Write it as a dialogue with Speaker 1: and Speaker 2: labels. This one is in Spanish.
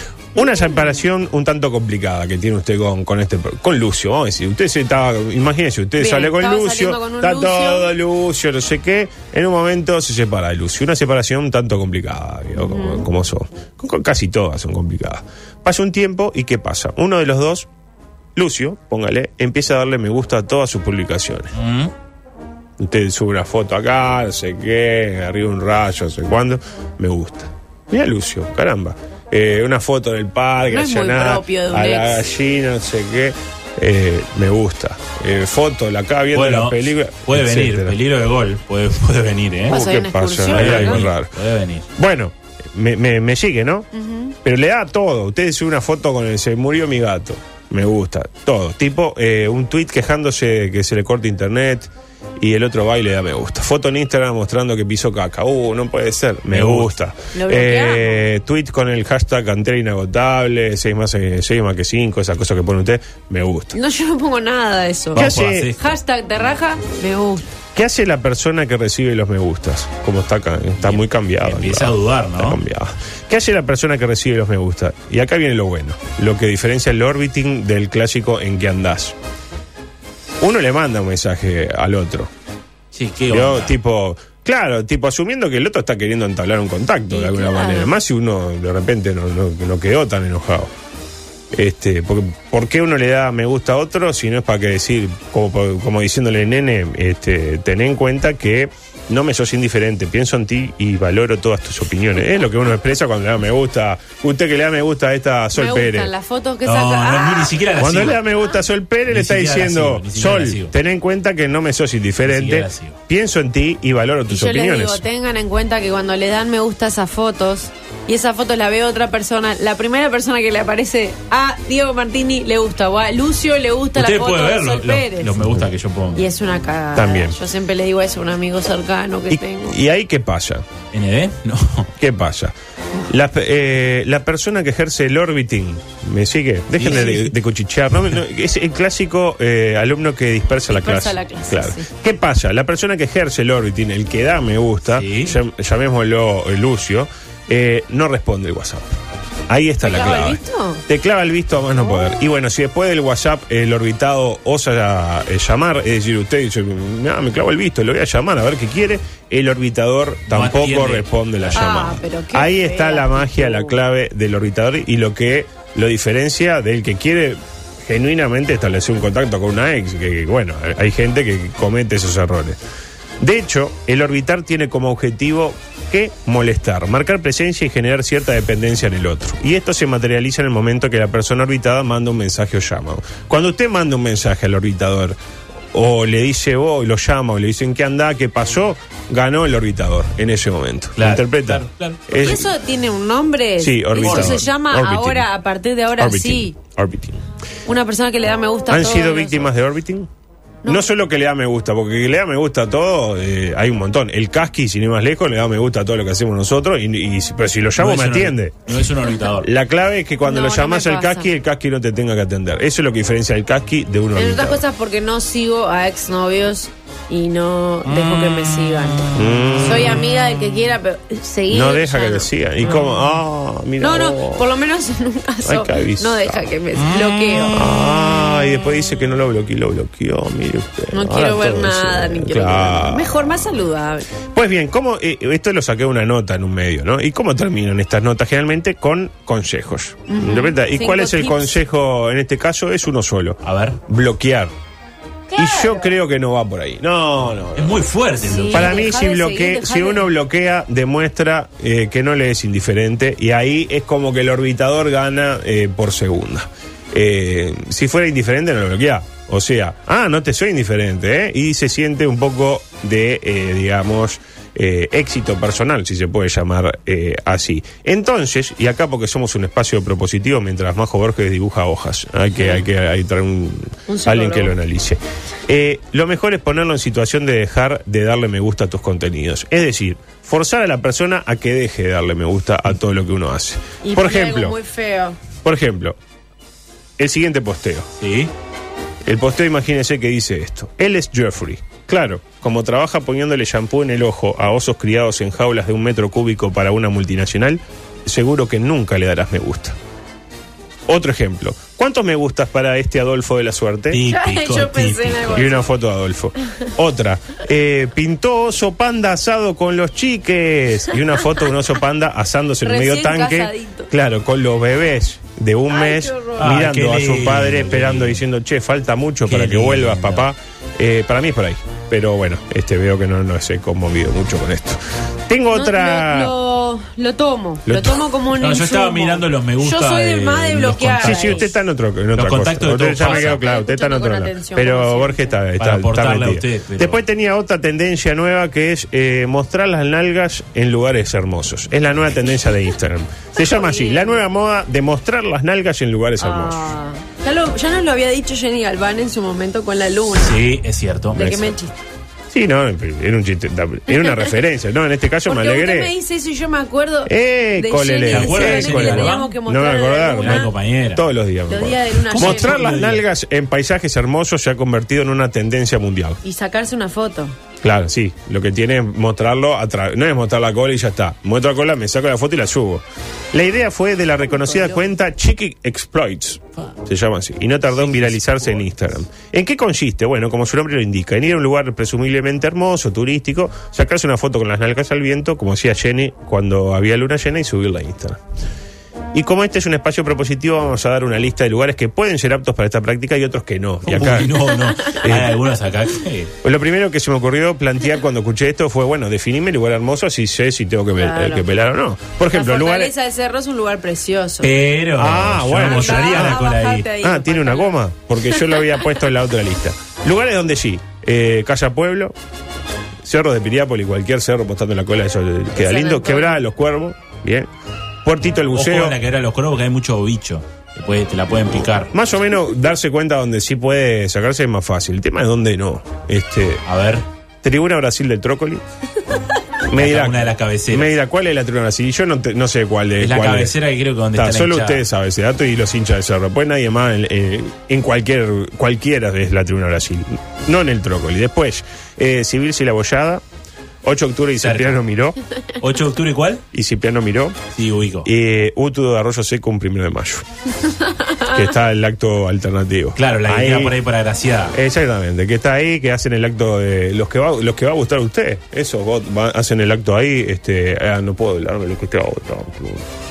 Speaker 1: Una separación un tanto complicada que tiene usted con, con este con Lucio, vamos a decir, usted se estaba, imagínese, usted
Speaker 2: Bien,
Speaker 1: sale con
Speaker 2: estaba
Speaker 1: Lucio,
Speaker 2: saliendo con un
Speaker 1: está
Speaker 2: Lucio.
Speaker 1: todo Lucio, no sé qué, en un momento se separa de Lucio, una separación un tanto complicada, ¿vio? como, como son, Con- con- casi todas son complicadas. Pasa un tiempo y ¿qué pasa? Uno de los dos Lucio, póngale, empieza a darle me gusta a todas sus publicaciones.
Speaker 3: Mm.
Speaker 1: Usted sube una foto acá, no sé qué, arriba un rayo, no sé cuándo, me gusta. Mira Lucio, caramba. Eh, una foto en el parque,
Speaker 2: No es muy
Speaker 1: allá nada,
Speaker 2: propio de un
Speaker 1: a la
Speaker 2: ex.
Speaker 1: gallina, no sé qué. eh, me gusta. Eh, foto, la acá viendo
Speaker 3: Bueno,
Speaker 1: la película.
Speaker 3: puede venir,
Speaker 1: etcétera. Uh,
Speaker 3: peligro de gol, puede, puede venir, ¿eh?
Speaker 2: Pasa
Speaker 1: ¿qué
Speaker 2: una
Speaker 1: pasa?
Speaker 2: excursión,
Speaker 1: Ahí
Speaker 3: Puede
Speaker 1: hay algo
Speaker 2: ¿no?
Speaker 3: venir,
Speaker 1: raro.
Speaker 3: Puede venir.
Speaker 1: Bueno, me, me- me sigue, ¿no? Pero le da todo. Usted sube una foto con el se murió mi gato. Me gusta. Todo. Tipo eh, un tweet quejándose de que se le corta internet y el otro va y le da me gusta. Foto en Instagram mostrando que pisó caca. Uh, no puede ser. Me,
Speaker 3: Me gusta.
Speaker 1: gusta.
Speaker 2: Lo bloqueamos.
Speaker 1: Eh, tweet con el hashtag cantera inagotable, 6 más, 6 más que 5, esa cosa que pone usted. Me gusta.
Speaker 2: No, yo no pongo nada de eso.
Speaker 1: ¿Qué
Speaker 3: Vamos por
Speaker 1: hace?
Speaker 3: la sexta.
Speaker 2: Hashtag de raja, me gusta.
Speaker 1: ¿Qué hace la persona que recibe los me gustas? Como está, ca- está muy cambiado.
Speaker 3: Empieza
Speaker 1: ¿no?
Speaker 3: a dudar,
Speaker 1: Está
Speaker 3: ¿no?
Speaker 1: cambiado. ¿Qué hace la persona que recibe los me gusta? Y acá viene lo bueno, lo que diferencia el orbiting del clásico en que andás. Uno le manda un mensaje al otro.
Speaker 3: Sí, qué
Speaker 1: ¿vio?
Speaker 3: onda.
Speaker 1: Tipo, claro, tipo asumiendo que el otro está queriendo entablar un contacto
Speaker 2: Y
Speaker 1: de alguna
Speaker 2: claro.
Speaker 1: manera. Más si uno de repente no, no- no quedó tan enojado. Este, porque, ¿Por qué uno le da me gusta a otro si no es para que decir, como, como diciéndole, nene, este, ten en cuenta que no me sos indiferente, pienso en ti y valoro todas tus opiniones? Es lo que uno expresa cuando le da me gusta. Usted que le da me gusta a esta Sol
Speaker 2: me
Speaker 1: Pérez.
Speaker 2: gustan las fotos que
Speaker 3: No,
Speaker 2: saca.
Speaker 3: no, ni
Speaker 2: ¡Ah!
Speaker 3: siquiera la
Speaker 1: Cuando
Speaker 3: sigo.
Speaker 1: le da me gusta a Sol Pérez,
Speaker 3: Ni
Speaker 1: le está
Speaker 3: siquiera la
Speaker 1: diciendo,
Speaker 3: sigo, ni siquiera la
Speaker 1: Sol,
Speaker 3: sigo".
Speaker 1: ten en cuenta que no me sos
Speaker 3: Ni siquiera
Speaker 1: indiferente,
Speaker 3: la sigo.
Speaker 1: pienso en ti y valoro
Speaker 2: Y
Speaker 1: tus
Speaker 2: yo les
Speaker 1: opiniones.
Speaker 2: digo, tengan en cuenta que cuando le dan me gusta a esas fotos y esas fotos la ve otra persona, la primera persona que le aparece a Diego Martini le gusta, o a Lucio le gusta la
Speaker 3: Usted
Speaker 2: foto
Speaker 3: puede
Speaker 2: de
Speaker 3: ver
Speaker 2: Sol
Speaker 3: los
Speaker 2: Pérez.
Speaker 3: me gusta que yo pongo.
Speaker 2: Y es una cagada.
Speaker 1: También.
Speaker 2: Yo siempre le digo eso a un amigo cercano que
Speaker 1: Y-
Speaker 2: tengo.
Speaker 1: y, ahí qué pasa,
Speaker 3: ¿ND? No.
Speaker 1: qué pasa. La, pe- eh, la persona que ejerce el orbiting, ¿me sigue? Dejen
Speaker 3: Sí,
Speaker 1: de,
Speaker 3: sí.
Speaker 1: de cuchichear. ¿no? No, es el clásico eh, alumno que dispersa,
Speaker 2: Dispersa
Speaker 1: la
Speaker 2: la
Speaker 1: clase.
Speaker 2: clase,
Speaker 1: Claro.
Speaker 2: sí.
Speaker 1: ¿Qué pasa? La persona que ejerce el orbiting, el que da me gusta,
Speaker 3: Sí.
Speaker 1: llam- llamémoslo eh, Lucio, eh, no responde el WhatsApp. Ahí está
Speaker 2: ¿Te
Speaker 1: la
Speaker 2: clava el
Speaker 1: clave.
Speaker 2: visto? Oh.
Speaker 1: Te clava el visto a más no poder. Y bueno, si después del WhatsApp el orbitado osa eh, llamar, es decir, usted dice, "Nah, me clavo el visto, lo voy a llamar a ver qué quiere, el orbitador tampoco
Speaker 3: atiende.
Speaker 1: responde la
Speaker 2: Ah,
Speaker 1: llamada.
Speaker 2: pero qué
Speaker 1: Ahí
Speaker 2: fea
Speaker 1: está la magia, la
Speaker 2: actitud.
Speaker 1: clave del orbitador y lo que lo diferencia del que quiere genuinamente establecer un contacto con una ex, que, que, bueno, hay gente que comete esos errores. De hecho, el orbitar tiene como objetivo qué? Molestar, marcar presencia y generar cierta dependencia en el otro. Y esto se materializa en el momento que la persona orbitada manda un mensaje o llama. Cuando usted manda un mensaje al orbitador, o le dice vos, lo llama, o le dicen qué anda, qué pasó, ganó el orbitador en ese momento.
Speaker 3: Claro,
Speaker 1: Interpreta.
Speaker 3: claro, claro.
Speaker 2: ¿Y
Speaker 1: Es-
Speaker 2: eso tiene un nombre?
Speaker 1: Sí, orbitador.
Speaker 2: Eso se llama
Speaker 1: Orbiting.
Speaker 2: ahora, a partir de ahora
Speaker 1: orbiting,
Speaker 2: sí,
Speaker 1: orbiting.
Speaker 2: una persona que le da me gusta a
Speaker 1: ¿Han
Speaker 2: todos
Speaker 1: sido
Speaker 2: los-
Speaker 1: víctimas de orbiting?
Speaker 2: No.
Speaker 1: No. solo que le da me gusta, porque que le da me gusta a todo, eh, hay un montón. El casqui, sin ir más lejos, le da me gusta a todo lo que hacemos nosotros, y, y- pero si lo llamo
Speaker 3: es
Speaker 1: me
Speaker 3: un or-
Speaker 1: atiende.
Speaker 3: No es un orbitador.
Speaker 1: La clave es que cuando
Speaker 2: No,
Speaker 1: lo
Speaker 2: no
Speaker 1: llamas
Speaker 2: me
Speaker 1: al
Speaker 2: pasa.
Speaker 1: casqui, el casqui no te tenga que atender. Eso es lo que diferencia el casqui de un
Speaker 2: Entre otras
Speaker 1: orbitador.
Speaker 2: cosas porque no sigo a exnovios y no dejo que me sigan. Soy amiga del que quiera, pero seguir...
Speaker 1: Mm. no deja
Speaker 2: ya
Speaker 1: que
Speaker 2: no.
Speaker 1: te siga. Y
Speaker 2: No.
Speaker 1: como, ah, mira.
Speaker 2: No, no,
Speaker 1: vos.
Speaker 2: por lo menos en un caso
Speaker 1: Hay que avisar.
Speaker 2: no deja que me bloqueo.
Speaker 1: Ah, y después dice que no lo bloqueó, lo bloqueó, mire usted.
Speaker 2: No
Speaker 1: Ahora
Speaker 2: quiero ver
Speaker 1: todo
Speaker 2: nada,
Speaker 1: eso,
Speaker 2: ni quiero ver
Speaker 1: claro.
Speaker 2: nada. Mejor, más saludable.
Speaker 1: Pues bien, ¿cómo, eh, esto lo saqué de una nota en un medio, ¿no? ¿Y cómo terminan estas notas? Generalmente con consejos. De verdad, ¿Y
Speaker 2: Cinco
Speaker 1: cuál es el
Speaker 2: tips.
Speaker 1: consejo en este caso? Es uno solo.
Speaker 3: A ver.
Speaker 1: Bloquear. Y yo creo que no va por ahí. No, no. no.
Speaker 3: Es muy fuerte. el
Speaker 2: Sí.
Speaker 3: bloqueo.
Speaker 1: Para
Speaker 2: Dejá
Speaker 1: mí,
Speaker 2: de
Speaker 1: si,
Speaker 2: seguir,
Speaker 1: bloque-
Speaker 2: dejá
Speaker 1: si
Speaker 2: de-
Speaker 1: uno bloquea, demuestra eh, que no le es indiferente y ahí es como que el orbitador gana eh, por segunda. Eh, si fuera indiferente, no lo bloquea. O sea, ah, no te soy indiferente, ¿eh? Y se siente un poco de, eh, digamos, eh, éxito personal, si se puede llamar eh, así. Entonces, y acá porque somos un espacio propositivo, mientras Majo Borges dibuja hojas, hay que, hay que hay que traer un,
Speaker 2: Un psicólogo.
Speaker 1: alguien que lo analice. Eh, lo mejor es ponerlo en situación de dejar de darle me gusta a tus contenidos. Es decir, forzar a la persona a que deje de darle me gusta a todo lo que uno hace.
Speaker 2: Y
Speaker 1: por
Speaker 2: pone algo
Speaker 1: ejemplo,
Speaker 2: muy feo.
Speaker 1: por ejemplo, el siguiente posteo.
Speaker 3: Sí.
Speaker 1: El posteo, imagínense que dice esto. Él es Jeffrey. Claro, como trabaja poniéndole shampoo en el ojo a osos criados en jaulas de un metro cúbico para una multinacional, seguro que nunca le darás me gusta. Otro ejemplo. ¿Cuántos me gustas para este Adolfo de la suerte?
Speaker 3: Típico,
Speaker 2: Yo pensé en
Speaker 3: típico.
Speaker 2: algo.
Speaker 1: Y una foto de Adolfo. Otra. eh, pintó oso panda asado con los chiques. Y una foto de un oso panda asándose en medio
Speaker 2: Recién
Speaker 1: tanque.
Speaker 2: casadito.
Speaker 1: Claro, con los bebés de un
Speaker 2: Ay,
Speaker 1: mes
Speaker 2: qué horror.
Speaker 3: Ah, qué
Speaker 1: mirando a su
Speaker 3: lindo,
Speaker 1: padre,
Speaker 3: qué
Speaker 1: esperando,
Speaker 3: lindo.
Speaker 1: diciendo, che, falta mucho
Speaker 3: Qué
Speaker 1: para que
Speaker 3: lindo.
Speaker 1: vuelvas, papá. Eh, para mí es por ahí. Pero bueno, este veo que no, no he conmovido mucho con esto. Tengo
Speaker 2: No,
Speaker 1: otra.
Speaker 2: Lo, lo- lo tomo,
Speaker 1: Lo
Speaker 2: lo,
Speaker 1: to-
Speaker 2: tomo como un
Speaker 3: No, yo
Speaker 2: insumo.
Speaker 3: estaba mirando los me gusta
Speaker 2: Yo soy de
Speaker 3: de
Speaker 2: más de
Speaker 3: los
Speaker 2: bloquear.
Speaker 1: Sí,
Speaker 3: contactos.
Speaker 1: sí, usted está en otro, en otra cosa.
Speaker 3: contactos de
Speaker 1: Usted
Speaker 3: todos
Speaker 1: ya me
Speaker 3: pasan.
Speaker 1: quedó claro, usted está en
Speaker 2: Escuchando
Speaker 1: otro
Speaker 2: con
Speaker 1: lado.
Speaker 2: atención, como
Speaker 1: Pero
Speaker 2: siempre.
Speaker 1: Borges está, está,
Speaker 3: aportarle
Speaker 1: está
Speaker 3: a
Speaker 1: metido.
Speaker 3: usted, pero-
Speaker 1: Después tenía otra tendencia nueva que es eh, mostrar las nalgas en lugares hermosos. Es la nueva tendencia de Instagram. Se llama así, la nueva moda de mostrar las nalgas en lugares hermosos.
Speaker 2: Ah. Ya, lo- ya nos lo había dicho Jenny Galván en su momento con la luna.
Speaker 3: Sí, es cierto.
Speaker 2: De que
Speaker 3: Es-
Speaker 2: me chiste.
Speaker 1: Sí, no, era un chiste, era una referencia, ¿no? En este caso
Speaker 2: Porque
Speaker 1: me
Speaker 2: usted me
Speaker 1: alegré.
Speaker 2: dice eso y yo me acuerdo
Speaker 1: Eh,
Speaker 2: de
Speaker 1: colele,
Speaker 2: Jenny
Speaker 3: ¿Se acuerda de
Speaker 1: eh,
Speaker 2: diciendo que
Speaker 3: Jenny
Speaker 2: le
Speaker 3: Galván?
Speaker 2: teníamos que
Speaker 1: No me
Speaker 2: mostrar a la
Speaker 1: acordaba,
Speaker 2: luna.
Speaker 3: Una compañera.
Speaker 1: Todos los días. me
Speaker 2: Los
Speaker 1: acuerdo.
Speaker 2: días de luna llena.
Speaker 1: Mostrar las nalgas en paisajes hermosos se ha convertido en una tendencia mundial.
Speaker 2: Y sacarse una foto.
Speaker 1: Claro, sí. Lo que tiene es mostrarlo a tra- No es mostrar la cola y ya está. Muestro la cola, me saco la foto y la subo. La idea fue de la reconocida cuenta Chiqui Exploits. Se llama así. Y no tardó en viralizarse en Instagram. ¿En qué consiste? Bueno, como su nombre lo indica, en ir a un lugar presumiblemente hermoso, turístico, sacarse una foto con las nalgas al viento, como hacía Jenny cuando había luna llena, y subirla a Instagram. Y como este es un espacio propositivo, vamos a dar una lista de lugares que pueden ser aptos para esta práctica y otros que no. Y acá, Eh.
Speaker 3: Uy, no, no. Hay algunos acá que-
Speaker 1: pues lo primero que se me ocurrió plantear cuando escuché esto fue, bueno, definime lugar hermoso si sé si tengo que, pe-
Speaker 2: Claro.
Speaker 1: eh, que pelar o no. Por ejemplo,
Speaker 2: la
Speaker 1: lugares...
Speaker 2: fortaleza de Cerro es un lugar precioso.
Speaker 3: Pero.
Speaker 1: Ah,
Speaker 3: yo
Speaker 1: bueno.
Speaker 3: no mostraría
Speaker 2: Andá
Speaker 3: Eh, la
Speaker 2: a
Speaker 3: cola ahí.
Speaker 2: bajarte ahí,
Speaker 1: Ah,
Speaker 2: no
Speaker 1: tiene
Speaker 2: pasa
Speaker 1: una
Speaker 2: nada.
Speaker 1: goma, porque yo lo había puesto en la otra lista. Lugares donde sí, eh, Calla Pueblo, Cerro de Piriápolis, cualquier cerro postando la cola, eso eh, queda
Speaker 2: San
Speaker 1: lindo.
Speaker 2: Antonio.
Speaker 1: Quebrada de los Cuervos, bien. Puertito el
Speaker 3: Ojo
Speaker 1: Buceo.
Speaker 3: en la que era los coros porque hay mucho bicho. Te, puede- te la pueden picar.
Speaker 1: Más o menos darse cuenta donde sí puede sacarse es más fácil. El tema es donde no. Este,
Speaker 3: A ver.
Speaker 1: Tribuna Brasil del Trócoli. Me dirá,
Speaker 3: una de las cabeceras.
Speaker 1: Me dirá, ¿cuál es la tribuna Brasil? Y yo no, te- no sé cuál es.
Speaker 3: Es la
Speaker 1: cuál
Speaker 3: cabecera que creo que donde está la
Speaker 1: solo
Speaker 3: hinchada.
Speaker 1: ustedes saben ese dato y los hinchas de Cerro. Pues nadie más en, eh, en cualquier cualquiera es la tribuna Brasil. No en el Trócoli. Después, eh, Civil y la Bollada. 8 de octubre y
Speaker 3: Cerca.
Speaker 1: Cipriano miró.
Speaker 3: 8 de octubre, ¿cuál?
Speaker 1: Y Cipriano miró.
Speaker 3: Sí, ubico.
Speaker 1: Y Utu de Arroyo Seco un primero de mayo. que está el acto alternativo.
Speaker 3: Claro, la que
Speaker 1: Ahí-
Speaker 3: queda por ahí para Graciada.
Speaker 1: Exactamente, que está ahí, que hacen el acto de los que va, los que va a gustar a usted. Eso, vos va- hacen el acto ahí, este, ah, no puedo hablar de lo que usted va a gustar.